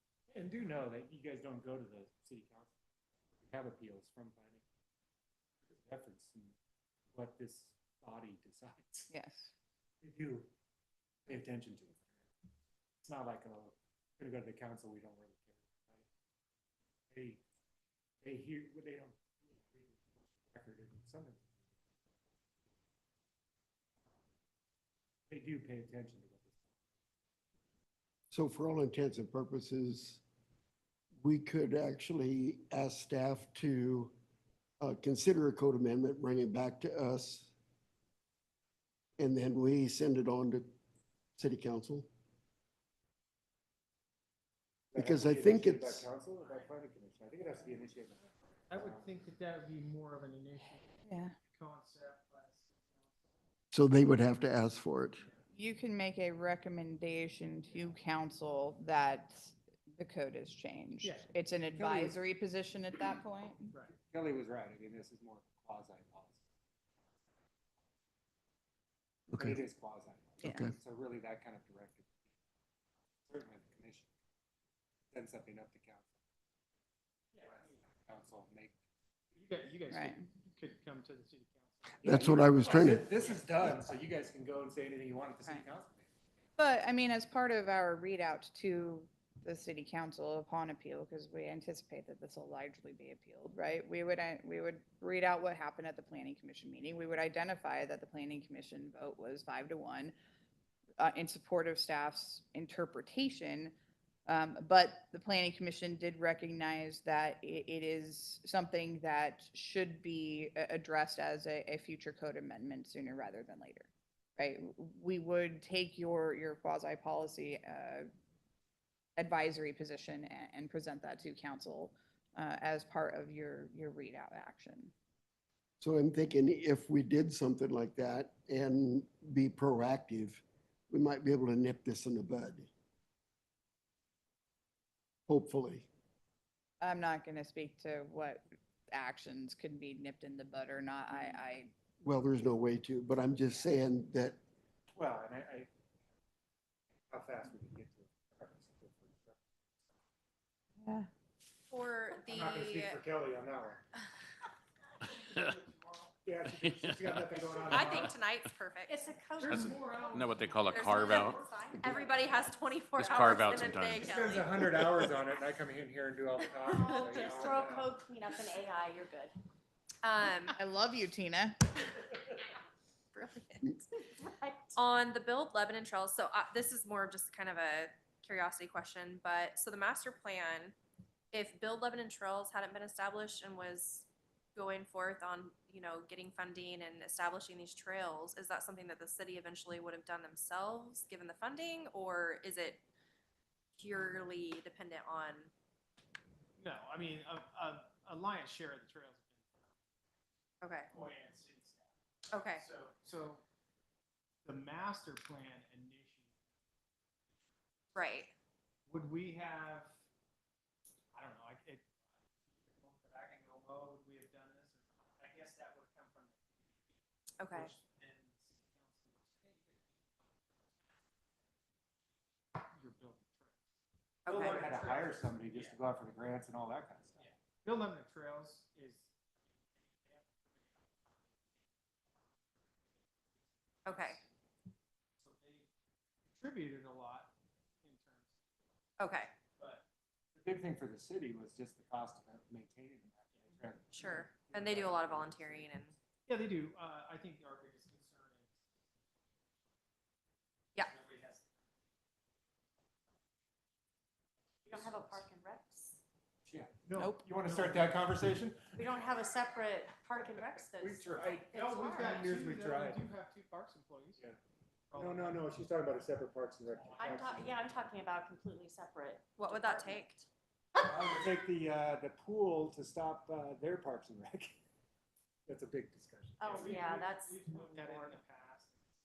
And do know that you guys don't go to the city council, You have appeals from planning. Efforts and what this body decides. yes. They do pay attention to it. It's not like, oh, we're gonna go to the council, we don't really care. right? They, they hear, well, they don't. record it, and some of them- They do pay attention to what this. So for all intents and purposes, we could actually ask staff to uh, consider a code amendment, bring it back to us. And then we send it on to city council. That has Because to I be think initiated it's- By council or by planning commission? I think it has to be initiated. by- I would think that that would be more of an initial Yeah. concept. by the city council. So they would have to ask for it. You can make a recommendation to council that the code has changed. Yeah. It's an we- advisory position at that point. Right. Kelly was right. I mean, this is more quasi policy. But it Okay, is quasi. Okay. So really that kind of directed. Certainly the commission. Send something up to council. Council make. You guys, you guys Right. could- you could come to the city council. that's what I was trying to, This is done, so you guys can go and say anything you want at the city Right. council. meeting. But I mean, as part of our readout to the city council upon appeal, because we anticipate that this will largely be appealed, right? We would, uh, we would read out what happened at the planning commission meeting. We would identify that the planning commission vote was five to one uh, in support of staff's interpretation. Um, but the planning commission did recognize that i- it is something that should be a- addressed as a, a future code amendment sooner rather than later right? w- We would take your, your quasi-policy uh, advisory position and, and present that to council uh, as part of your, your readout action. so I'm thinking if we did something like that and be proactive, we might be able to nip this in the bud. Hopefully. I'm not going to speak to what actions could be nipped in the bud or not. I, Well, there's no way to, but I'm just saying that, Well, and I, I, how fast we can get to. it. I. For I'm not gonna speak for the, Kelly on that one. Yeah, she- she's got nothing going on. I think tonight's perfect. It's a code. That's- Isn't that what they call a There's carve out? Everybody has twenty-four hours. Just carve out in a sometimes. day, She Kelly. spends a hundred hours on it and I come in here and do all the talking. so, Oh, you Just know, throw yeah. code cleanup and AI, you're good. Um, I love you, Tina. brilliant. Right. On the build Lebanon Trails, so uh, this is more of just kind of a curiosity question, but so the master plan, if build Lebanon Trails hadn't been established and was going forth on, you know, getting funding and establishing these trails, is that something that the city eventually would have done themselves, given the funding, or is it purely dependent on? No, I mean, a, a, a lion's share of the trails Okay, have been planned since that. okay, So, so the master plan initiative, right. would we have, I don't know, I, it, I can go, oh, would we have done this? I guess that would come from. the Okay. first and city council. You're building trails. Bill Okay. Lord had to hire somebody just to go out for the grants and all that kind of stuff. Bill Lemon Trails is. Okay. So they contributed a lot in terms, Okay, but The big thing for the city was just the cost of maintaining that. sure. And they do a lot of volunteering and, yeah, they do. Uh, I think our biggest concern is. Yeah. Nobody has. We don't have a park and recs. Yeah. Nope. You want to start that conversation? We don't have a separate park and recs We that's. tried. No, It's we've hard. got two, Years that we we tried. do have two parks employees. Yeah. Oh. No, no, no, she's talking about a separate Parks and Rec. I'm talking, yeah, I'm talking about completely separate. what would that department. take? I would take the, uh, the pool to stop, uh, their Parks and Rec. That's a big discussion, Oh, we- yeah, we- that's. We've looked at it in the past.